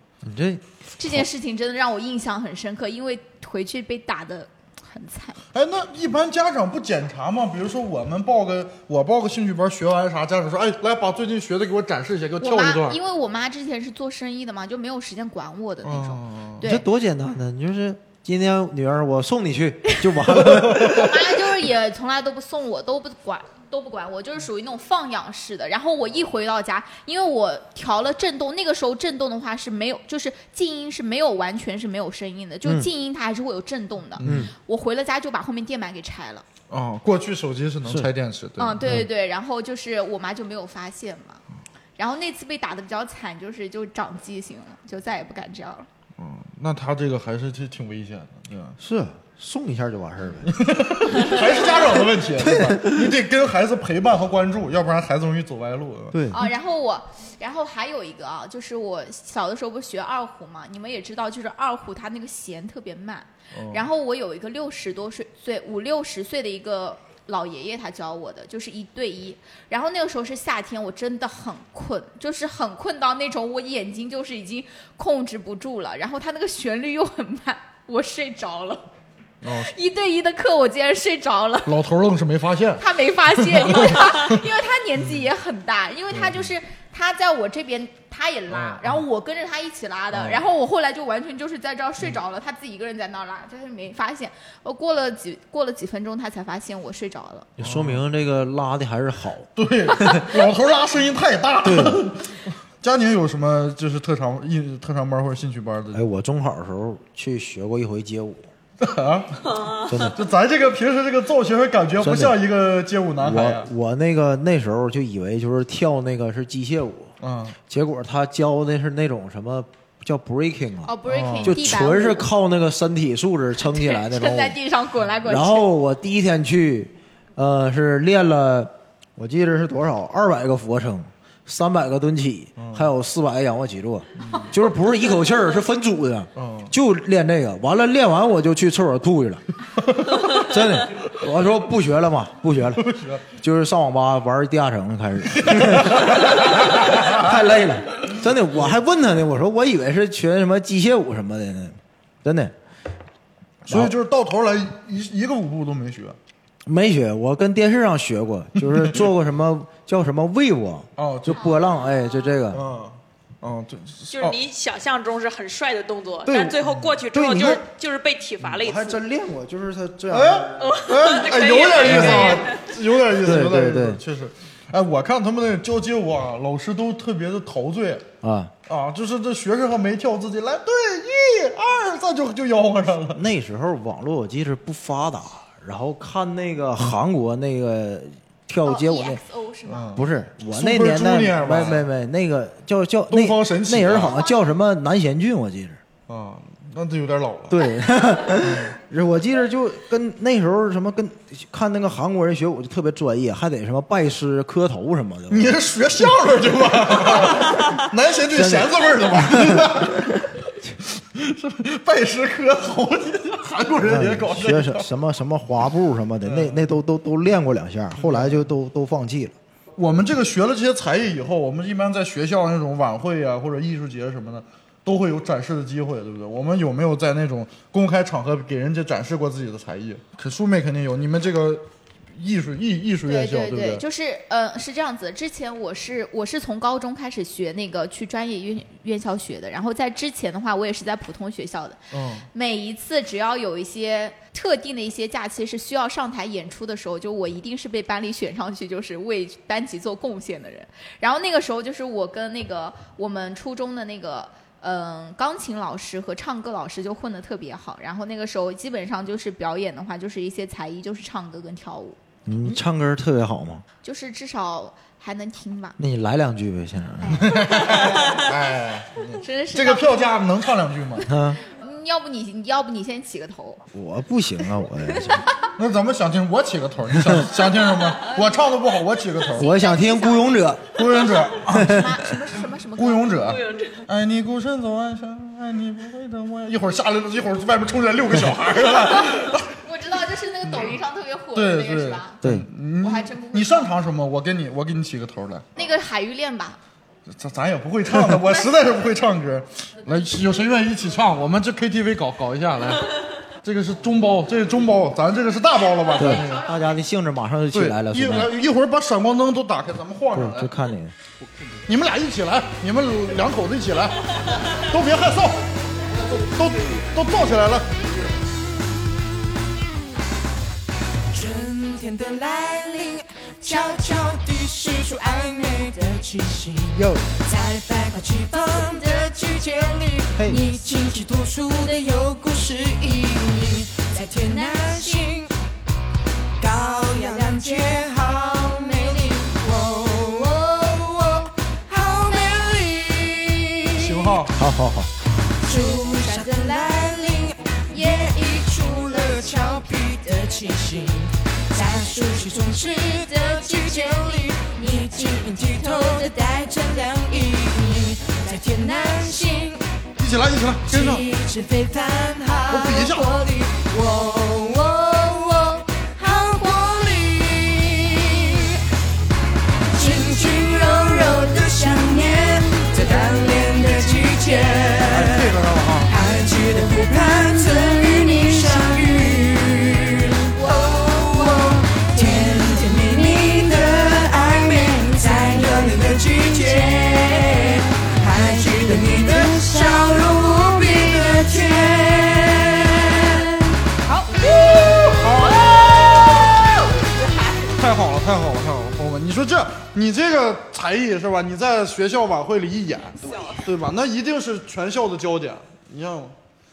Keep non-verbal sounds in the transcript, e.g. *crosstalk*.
你这这件事情真的让我印象很深刻，因为回去被打的很惨。哎，那一般家长不检查吗？比如说我们报个我报个兴趣班，学完啥，家长说，哎，来把最近学的给我展示一下，给我跳我一妈段。因为我妈之前是做生意的嘛，就没有时间管我的那种。哦你对这，多简单呢，你就是今天女儿我送你去就完了。我 *laughs* 妈就是也从来都不送我，都不管，都不管我，就是属于那种放养式的。然后我一回到家，因为我调了震动，那个时候震动的话是没有，就是静音是没有完全是没有声音的，就嗯静音它还是会有震动的。嗯，我回了家就把后面电板给拆了。哦，过去手机是能是拆电池，对吧嗯，对对对，然后就是我妈就没有发现嘛。然后那次被打的比较惨，就是就长记性了，就再也不敢这样了。 *laughs* 嗯，那他这个还是挺挺危险的，对吧是送一下就完事儿呗。还是家长的问题，啊对吧？你得跟孩子陪伴和关注，要不然孩子容易走歪路。对吧对，啊，然后我，然后还有一个啊，就是我小的时候不是学二胡嘛，你们也知道，就是二胡它那个弦特别慢。然后我有一个六十多岁岁五六十岁的一个老爷爷，他教我的，就是一对一。然后那个时候是夏天，我真的很困，就是很困到那种我眼睛就是已经控制不住了，然后他那个旋律又很慢，我睡着了。哦一对一的课我竟然睡着了。老头儿愣是没发现。他没发现， *laughs* 因为他因为他年纪也很大，因为他就是他在我这边他也拉，然后我跟着他一起拉的，然后我后来就完全就是在这儿睡着了，他自己一个人在那儿拉，就是没发现。我过了几过了几分钟，他才发现我睡着了。也说明这个拉的还是好。对，老头拉声音太大。了。佳宁有什么就是特长一特长班或者兴趣班哎，的？我中考的时候去学过一回街 *laughs* 舞， *laughs* 真的。啊就咱这个平时这个造型感觉不像一个街舞男孩啊呀我。我那个那时候就以为就是跳那个是机械舞，嗯，结果他教的是那种什么叫 breaking 了，哦，breaking 就地板舞纯是靠那个身体素质撑起 *laughs* 来那种撑舞在地上滚来滚去。然后我第一天去，呃，是练了，我记得是多少，二百个俯卧撑，三百个蹲起，嗯还有四百个仰卧起坐，就是不是一口气儿，是分组的， *laughs* 嗯就练这个。完了练完我就去厕所吐去 *laughs* 了，真的。我说不学了嘛，不学了，就是上网吧玩地下城开始，太累了，真的。我还问他呢，我说我以为是学什么机械舞什么的呢，真的。所以就是到头来一一个舞步都没学。没学，我跟电视上学过，就是做过什么叫什么 wave，哦就波浪，哎，就这个。嗯嗯，对，就是你想象中是很帅的动作，哦对但最后过去之后对你就是看就是被体罚了一我还次。真练过，就是他这哦。样。哎哎 *laughs* 哎，有点意思啊，有点意思，对有点意对思对，确实。哎，我看他们那教街舞啊，老师都特别的陶醉。 *laughs* 啊，啊，就是这学生还没跳，自己来对一二三就就吆喝上了。那时候网络我记得不发达，然后看那个韩国那个跳街哦舞那。 EXO 是吗？嗯不是我 Super 那年代 Junior 吧没没没那个叫叫那东方神起啊那人好像叫什么南贤俊，我记着。啊，那这有点老了。对， *laughs* 我记着就跟那时候什么跟看那个韩国人学舞就特别专业，还得什么拜师磕头什么的。你是学相声去吧？南贤俊弦子味儿的吧？是拜师磕头，韩国人也搞这学个。嗯什什么什么滑步什么的，那那都都都练过两下，后来就都都放弃了。我们这个学了这些才艺以后，我们一般在学校那种晚会啊或者艺术节什么的，都会有展示的机会，对不对？我们有没有在那种公开场合给人家展示过自己的才艺？可舒妹肯定有，你们这个艺术艺艺术院校，对不对，就是呃，是这样子。之前我是我是从高中开始学那个去专业院院校学的，然后在之前的话，我也是在普通学校的。嗯，每一次只要有一些特定的一些假期是需要上台演出的时候，就我一定是被班里选上去，就是为班级做贡献的人。然后那个时候就是我跟那个我们初中的那个嗯，钢琴老师和唱歌老师就混得特别好，然后那个时候基本上就是表演的话，就是一些才艺，就是唱歌跟跳舞，你唱歌特别好吗？就是至少还能听吧。那你来两句呗，现在。 *laughs* 哎， *laughs* 真的是这个要不票价能唱两句吗？啊，嗯要不你你要不你先起个头，我不行啊，我的那咱们想听我起个头，你想想听什么？我唱的不好，我起个头。我想听《孤勇者》。孤勇者，什么什么什么歌孤勇者孤勇者，爱哎你孤身走暗巷，爱哎你不会等我。一会儿下来了，一会儿外面冲进来六个小孩儿了。我知道，就是那个抖音上特别火的对那个是对吧？对，嗯我还真不你会。擅长什么？我给你，我给你起个头来。那个海芋恋吧，咱咱也不会 *laughs* 唱的，我实在是不会唱歌。来，有谁愿意一起唱？我们这 KTV 搞搞 *laughs* 一下来。这个是中包，这是中包，咱这个是大包了吧？对咱这个，大家的兴致马上就起来了，一兄弟。一会儿把闪光灯都打开，咱们晃上对，来就。看你。你们俩一起来，你们两口子一起来，都别害臊，都都都燥起来了。春天的来临，悄悄地释出暧昧的气息。哟，在百花齐放的季节里嘿，你清晰吐出的有故事意义，在天南星，高雅亮洁，好美丽。哦哦哦，好美丽。型哦好号好好，初夏的来临，也溢出了俏皮的气息。在熟悉充实的季节里，你晶莹剔透的带着凉意，在天南星，一起来，一起来，跟上。气质非凡，好我比一下活力，哦哦哦，好活力。轻轻柔柔的想念，在单恋的季节。还记得湖畔曾与你相遇，哦哦甜甜蜜蜜的暧昧，在热恋的季节。还记得你的笑容无比的甜。好，好。太好了，太好了，太好了，朋友们，你说这你这个才艺是吧？你在学校晚会里一演，对吧？那一定是全校的焦点。你像